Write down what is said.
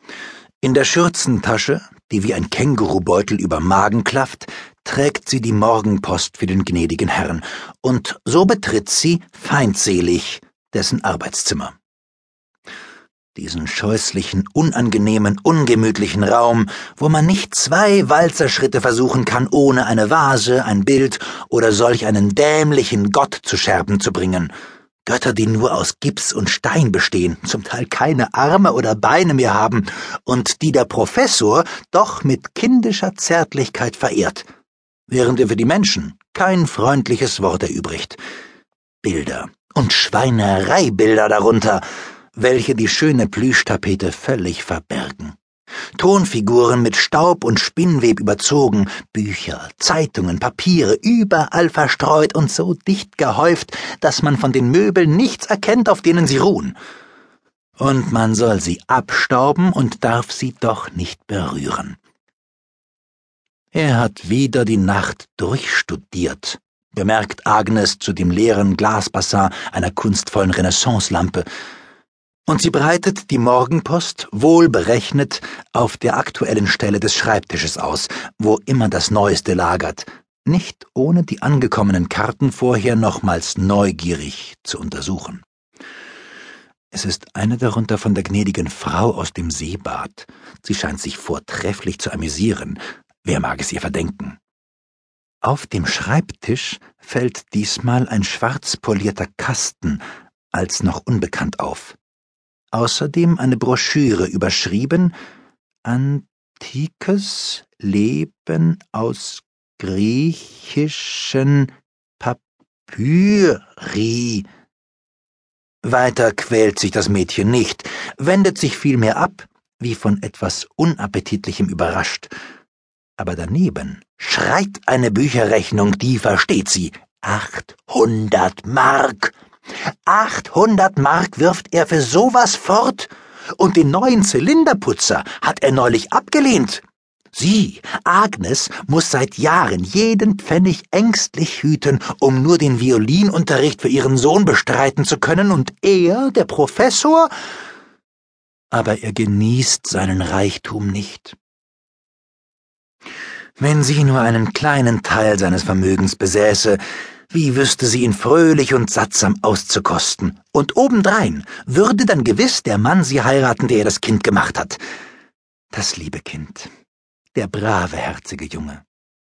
In der Schürzentasche, die wie ein Kängurubeutel über Magen klafft, trägt sie die Morgenpost für den gnädigen Herrn, und so betritt sie, feindselig, dessen Arbeitszimmer. Diesen scheußlichen, unangenehmen, ungemütlichen Raum, wo man nicht zwei Walzerschritte versuchen kann, ohne eine Vase, ein Bild oder solch einen dämlichen Gott zu Scherben zu bringen. Götter, die nur aus Gips und Stein bestehen, zum Teil keine Arme oder Beine mehr haben und die der Professor doch mit kindischer Zärtlichkeit verehrt, während er für die Menschen kein freundliches Wort erübrigt. Bilder und Schweinereibilder darunter, welche die schöne Plüschtapete völlig verbergen. Tonfiguren mit Staub und Spinnweb überzogen, Bücher, Zeitungen, Papiere, überall verstreut und so dicht gehäuft, dass man von den Möbeln nichts erkennt, auf denen sie ruhen. Und man soll sie abstauben und darf sie doch nicht berühren. Er hat wieder die Nacht durchstudiert, bemerkt Agnes zu dem leeren Glasbassin einer kunstvollen Renaissancelampe, und sie breitet die Morgenpost wohl berechnet auf der aktuellen Stelle des Schreibtisches aus, wo immer das Neueste lagert, nicht ohne die angekommenen Karten vorher nochmals neugierig zu untersuchen. Es ist eine darunter von der gnädigen Frau aus dem Seebad. Sie scheint sich vortrefflich zu amüsieren. Wer mag es ihr verdenken? Auf dem Schreibtisch fällt diesmal ein schwarz polierter Kasten als noch unbekannt auf außerdem eine Broschüre überschrieben Antikes Leben aus griechischen Papyri. Weiter quält sich das Mädchen nicht, wendet sich vielmehr ab, wie von etwas Unappetitlichem überrascht. Aber daneben schreit eine Bücherrechnung, die versteht sie. Achthundert Mark! Achthundert Mark wirft er für sowas fort? Und den neuen Zylinderputzer hat er neulich abgelehnt. Sie, Agnes, muss seit Jahren jeden Pfennig ängstlich hüten, um nur den Violinunterricht für ihren Sohn bestreiten zu können, und er, der Professor, aber er genießt seinen Reichtum nicht. Wenn sie nur einen kleinen Teil seines Vermögens besäße, wie wüsste sie ihn fröhlich und sattsam auszukosten. Und obendrein würde dann gewiss der Mann sie heiraten, der ihr das Kind gemacht hat. Das liebe Kind. Der brave, herzige Junge.